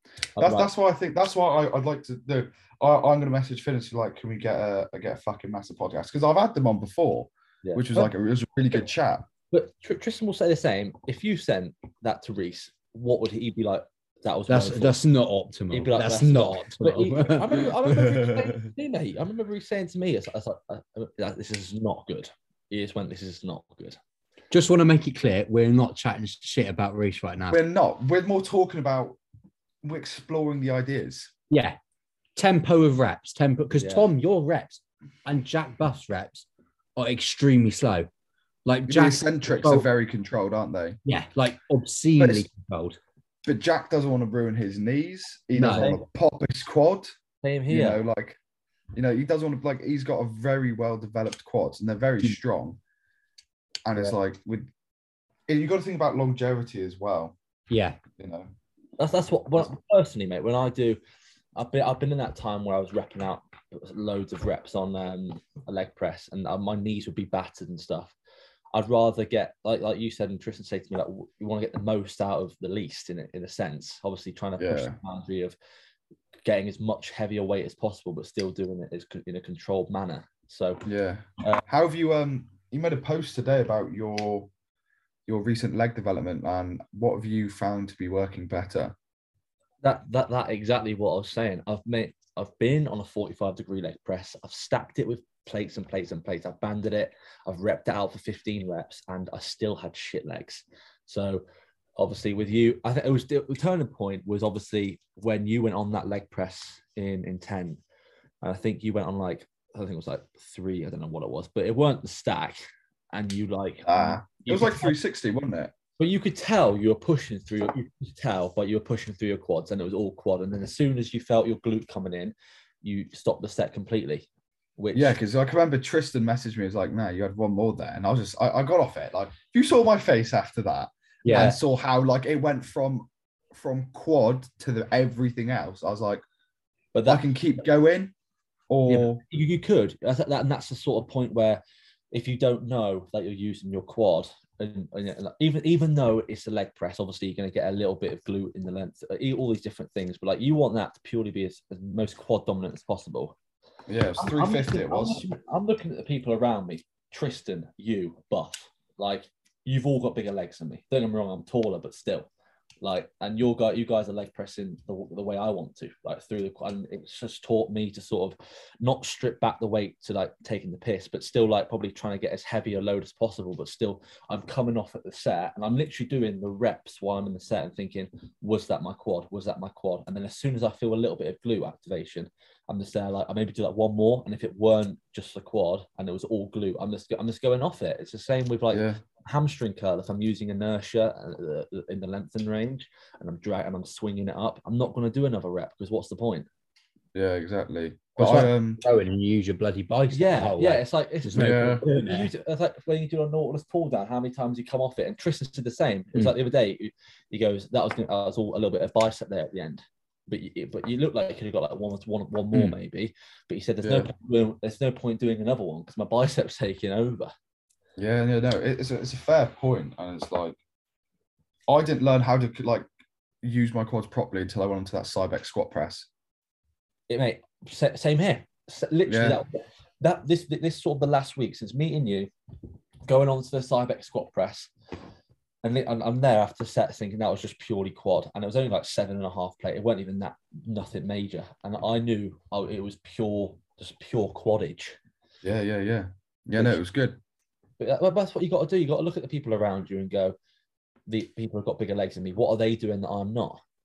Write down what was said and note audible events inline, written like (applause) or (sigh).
I'd That's like- that's why I think that's why I, I'd like to do. I, I'm going to message Finn and say like, can we get a get a fucking massive podcast? Because I've had them on before, Yeah. which was like a, it was a really good chat. But Tr- Tristan will say the same. If you sent that to Reese, what would he be like? That was That's wonderful." that's not optimal. He'd be like, that's, "That's not But he, I optimal. remember, I remember Reece (laughs) saying to me, mate. I remember Reece saying to me, it's, it's like, uh, uh, that- "This is not good." He just went, "This is not good." (laughs) Just want to make it clear, we're not chatting shit about Reese right now. We're not. We're more talking about we're exploring the ideas. yeah, tempo of reps, tempo because Yeah. Tom, your reps and Jack Buff's reps are extremely slow. Like The Jack, eccentrics oh. are very controlled, aren't they? yeah, like obscenely controlled. But Jack doesn't want to ruin his knees. He No. doesn't want to pop his quad. Same You here. know, like you know, he doesn't want to like. He's got a very well developed quads, and they're Hmm. very Mm. strong. And it's like with you got to think about longevity as well. Yeah, You know. That's that's what when, personally, mate. When I do, I've been I've been in that time where I was repping out loads of reps on um, a leg press, and uh, my knees would be battered and stuff. I'd rather get like like you said, and Tristan said to me, like w- you want to get the most out of the least in a, in a sense. Obviously, trying to push Yeah. the boundary of getting as much heavier weight as possible, but still doing it as, co- in a controlled manner. So Yeah. Uh, How have you um you made a post today about your your recent leg development and what have you found to be working better? that that that exactly what I was saying. I've made I've been on a 45 degree leg press. I've stacked it with plates and plates and plates. I've banded it. I've repped it out for 15 reps and I still had shit legs. So obviously with you, I think it was the turning point was obviously when you went on that leg press in in 10. And I think you went on like I think it was like three, I don't know what it was, but it weren't the stack. And you like Ah, It you was could like 360, wasn't it? but you could tell you were pushing through. Your, you could tell, but you were pushing through your quads, and it was all quad. And then as soon as you felt your glute coming in, you stopped the set completely. Which Yeah, because I can remember Tristan messaged me, he was like, man, you had one more there. And I was just I, I got off it. Like you saw my face after that and yeah, saw how like it went from from quad to the everything else. I was like, but I that can keep going. Or you, you could. That's, that, and that's the sort of point where, if you don't know that you're using your quad, and, and and even even though it's a leg press, obviously you're going to get a little bit of glute in the length, uh, all these different things. But like you want that to purely be as, as most quad dominant as possible. yeah, it was I'm- I'm 350 it looking- I'm was. looking- I'm looking at the people around me. Tristan, you, Buff. Like you've all got bigger legs than me. Don't get me wrong, I'm taller, but still. Like, and your guy, you guys are leg pressing the, the way I want to, like through the. And it's just taught me to sort of not strip back the weight to like taking the piss, but still like probably trying to get as heavy a load as possible. But still, I'm coming off at the set and I'm literally doing the reps while I'm in the set and thinking, was that my quad? Was that my quad? And then as soon as I feel a little bit of glue activation, I'm just there like I maybe do that one more, and if it weren't just the quad and it was all glue, I'm just I'm just going off it. It's the same with like yeah. hamstring curl. If I'm using inertia uh, uh, in the lengthen range and I'm dragging and I'm swinging it up, I'm not going to do another rep because what's the point? Yeah, exactly. But That's I, um go in and use your bloody bicep. the Yeah, whole yeah. way. It's like it's There's no Yeah. point doing You it. used it- it's like when you do a Nautilus pull down, how many times you come off it? And Tristan did the same. It was Mm. Hmm. like the other day, he- he goes, "That was, gonna- that was all a little bit of bicep there at the end." But you, it- but you look like you could have got like one, one, one more Mm. maybe. But he said, "There's no Hmm. Yeah. point doing, there's no point doing another one because my biceps (laughs) taking over." Yeah, no, no, it- it's a, it's a fair point, and it's like I didn't learn how to like use my quads properly until I went onto that Cybex squat press. It mate, sa- same here. S- Literally Yeah. that, that this this sort of the last week since meeting you, going on to the Cybex squat press, and li- and I'm there after set thinking that was just purely quad, and it was only like seven and a half plate. It wasn't even that nothing major, and I knew oh, it was pure just pure quadage. Yeah, yeah, yeah, yeah. No, it was good. But that- but that's what you got to do. You got to look at the people around you and go, the people have got bigger legs than me. What are they doing that I'm not?